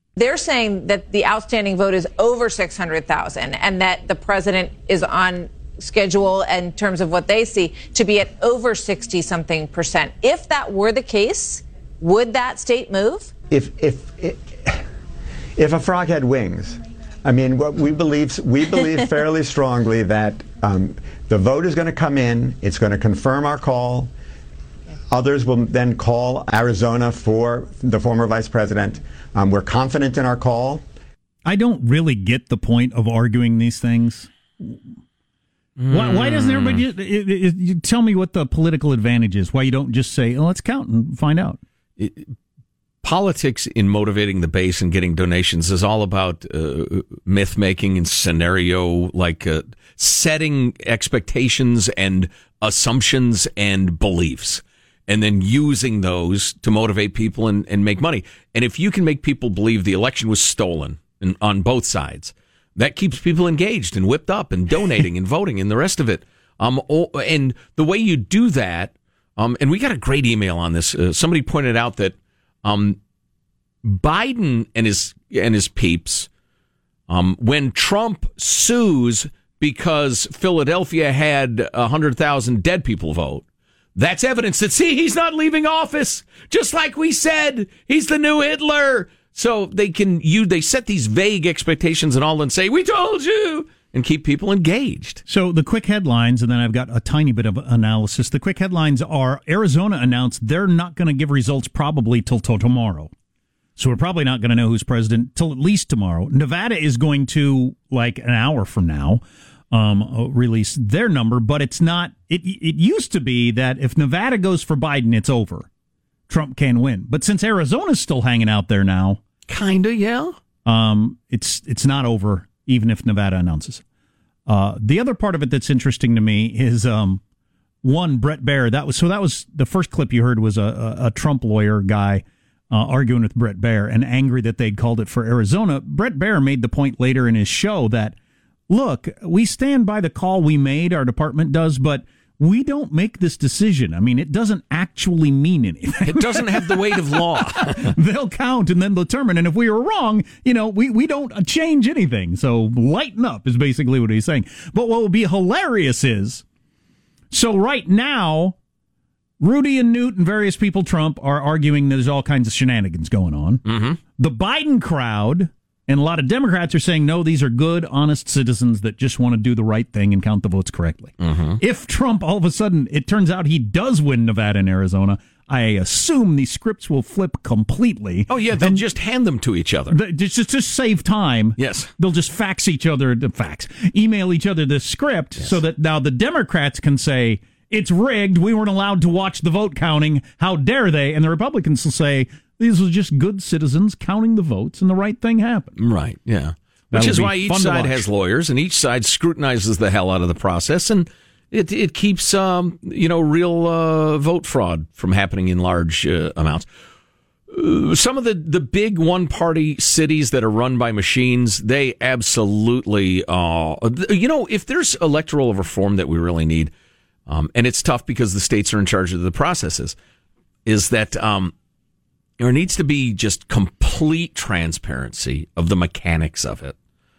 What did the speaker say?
They're saying that the outstanding vote is over 600,000 and that the president is on schedule in terms of what they see to be at over 60 something percent. If that were the case, would that state move? if if if a frog had wings, I mean, what we believe we believe fairly strongly that um, the vote is going to come in. It's going to confirm our call. Others will then call Arizona for the former vice president. Um, we're confident in our call. I don't really get the point of arguing these things. Why, why doesn't everybody it, it, it- you tell me what the political advantage is? Why you don't just say, oh, let's count and find out? Politics in motivating the base and getting donations is all about uh, myth making and scenario like uh, setting expectations and assumptions and beliefs and then using those to motivate people and, and make money. And if you can make people believe the election was stolen and, on both sides that keeps people engaged and whipped up and donating and voting and the rest of it. Um and the way you do that um and we got a great email on this. Uh, somebody pointed out that um, Biden and his and his peeps, um, when Trump sues because Philadelphia had hundred thousand dead people vote, that's evidence that see he's not leaving office. Just like we said, he's the new Hitler. So they can you they set these vague expectations and all and say we told you and keep people engaged. So the quick headlines, and then I've got a tiny bit of analysis. The quick headlines are Arizona announced they're not going to give results probably till, till tomorrow. So we're probably not going to know who's president till at least tomorrow. Nevada is going to like an hour from now um, uh, release their number, but it's not. It it used to be that if Nevada goes for Biden, it's over. Trump can win, but since Arizona's still hanging out there now, Kinda, yeah. um, it's it's not over even if Nevada announces. Uh, the other part of it that's interesting to me is um, one Bret Baier. That was so. That was the first clip you heard was a, a, a Trump lawyer guy uh, arguing with Bret Baier and angry that they'd called it for Arizona. Bret Baier made the point later in his show that look, we stand by the call we made. Our department does, but. We don't make this decision. I mean, it doesn't actually mean anything. It doesn't have the weight of law. they'll count and then determine. And if we were wrong, you know, we, we don't change anything. So lighten up is basically what he's saying. But what will be hilarious is so right now, Rudy and Newt and various people, Trump, are arguing there's all kinds of shenanigans going on. Mm-hmm. The Biden crowd and a lot of Democrats are saying, no, these are good, honest citizens that just want to do the right thing and count the votes correctly. Mm-hmm. If Trump, all of a sudden, it turns out he does win Nevada and Arizona, I assume the scripts will flip completely. Oh yeah, they'll just hand them to each other. The- Just, just, just save time. Yes. They'll just fax each other the fax, email each other the script so that now the Democrats can say, it's rigged. We weren't allowed to watch the vote counting. How dare they? And the Republicans will say, these were just good citizens counting the votes and the right thing happened. Right, yeah. Which That'll is why each side has lawyers and each side scrutinizes the hell out of the process and it it keeps um, you know real uh, vote fraud from happening in large uh, amounts. Uh, Some of the, the big one party cities that are run by machines, they absolutely, uh, you know, if there's electoral reform that we really need, um, and it's tough because the states are in charge of the processes, is that um, there needs to be just complete transparency of the mechanics of it.